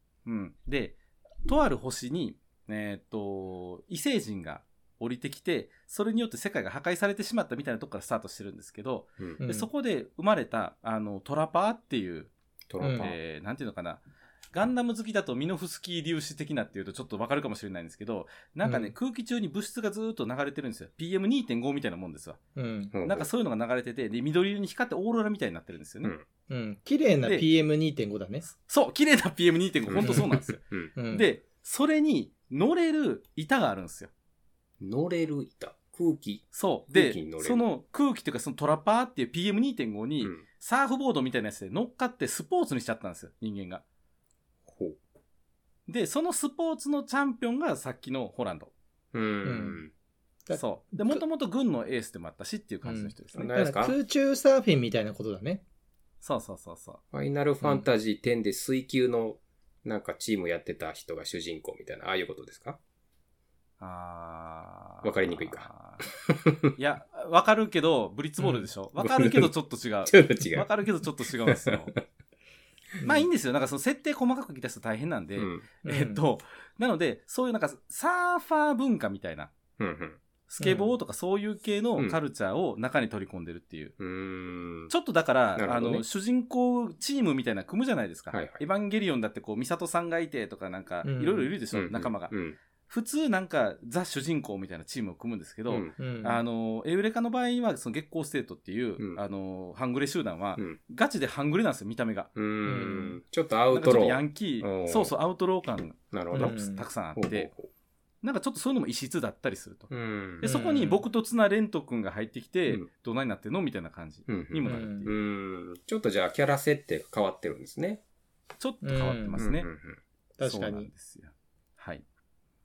うん。で、とある星に、えっと、異星人が降りてきて、それによって世界が破壊されてしまったみたいなとこからスタートしてるんですけど、うんうんでそこで生まれた、あの、トラパーっていう、トランパー。えーなんていうのかな。ガンダム好きだとミノフスキー粒子的なっていうとちょっとわかるかもしれないんですけど、なんかね、うん空気中に物質がずーっと流れてるんですよ。PM2.5 みたいなもんですわ。うん。うなんかそういうのが流れてて、で、緑色に光ってオーロラみたいになってるんですよね。うんうん。綺麗なで PM2.5 だね。そう、綺麗な PM2.5、ほんとそうなんですよ。うんうん、で、それに乗れる板があるんですよ。乗れる板。空気。そう。空気にで乗れ、るその空気というかそのトラパーっていう PM2.5 にうんサーフボードみたいなやつで乗っかってスポーツにしちゃったんですよ、人間が。ほう。で、そのスポーツのチャンピオンがさっきのホランド。ううんん。だそう。で、ぐもともと軍のエースでもあったしっていう感じの人ですね。うんだから空中サーフィンみたいなことだね。そうそうそうそう。ファイナルファンタジー10で水球のなんかチームやってた人が主人公みたいな、ああいうことです かあわかりにくいか。いや、わかるけど、ブリッツボールでしょ。うんわかるけどちょっと違ちう。ょっと 違わう。かるけどちょっと違うんです よ。まあいいんでですよ。なんかその設定細かく聞き出すと大変なんで。うん。えっと、なので、そういうなんかサーファー文化みたいなうんうん。スケボーとかそういう系のカルチャーを中に取り込んでるっていう。うーん。ちょっとだから、なるあほどねの、主人公チームみたいなの組むじゃないですか。はいはいエヴァンゲリオンだってこう、ミサトさんがいてとかなんか、うんいろいろいるでしょ、うん仲間がう。ん。普通なんか、ザ主人公みたいなチームを組むんですけど、うんうんあの、エウレカの場合は、その月光ステートっていう、うんあの、ハングレ集団は、うんガチでハングレなんですよ、見た目が。うー。うんちょっとアなウんかちょトっロとヤー。ンキおー、ーそうそう、アウトロー感なるほがど。うんたくさんあっほうほうて、ほなんかちょっとそういうのも異質だったりすると。ううんで、そこに僕と綱蓮人くんが入ってきてうん、どないなってんのみたいな感じうんにもなるっていうう。ん。ちょっとじゃあキャラ設定が変わってるんですね。ちょっと変わってますねうん。うんうん確かそうなんに。ですよ。はい。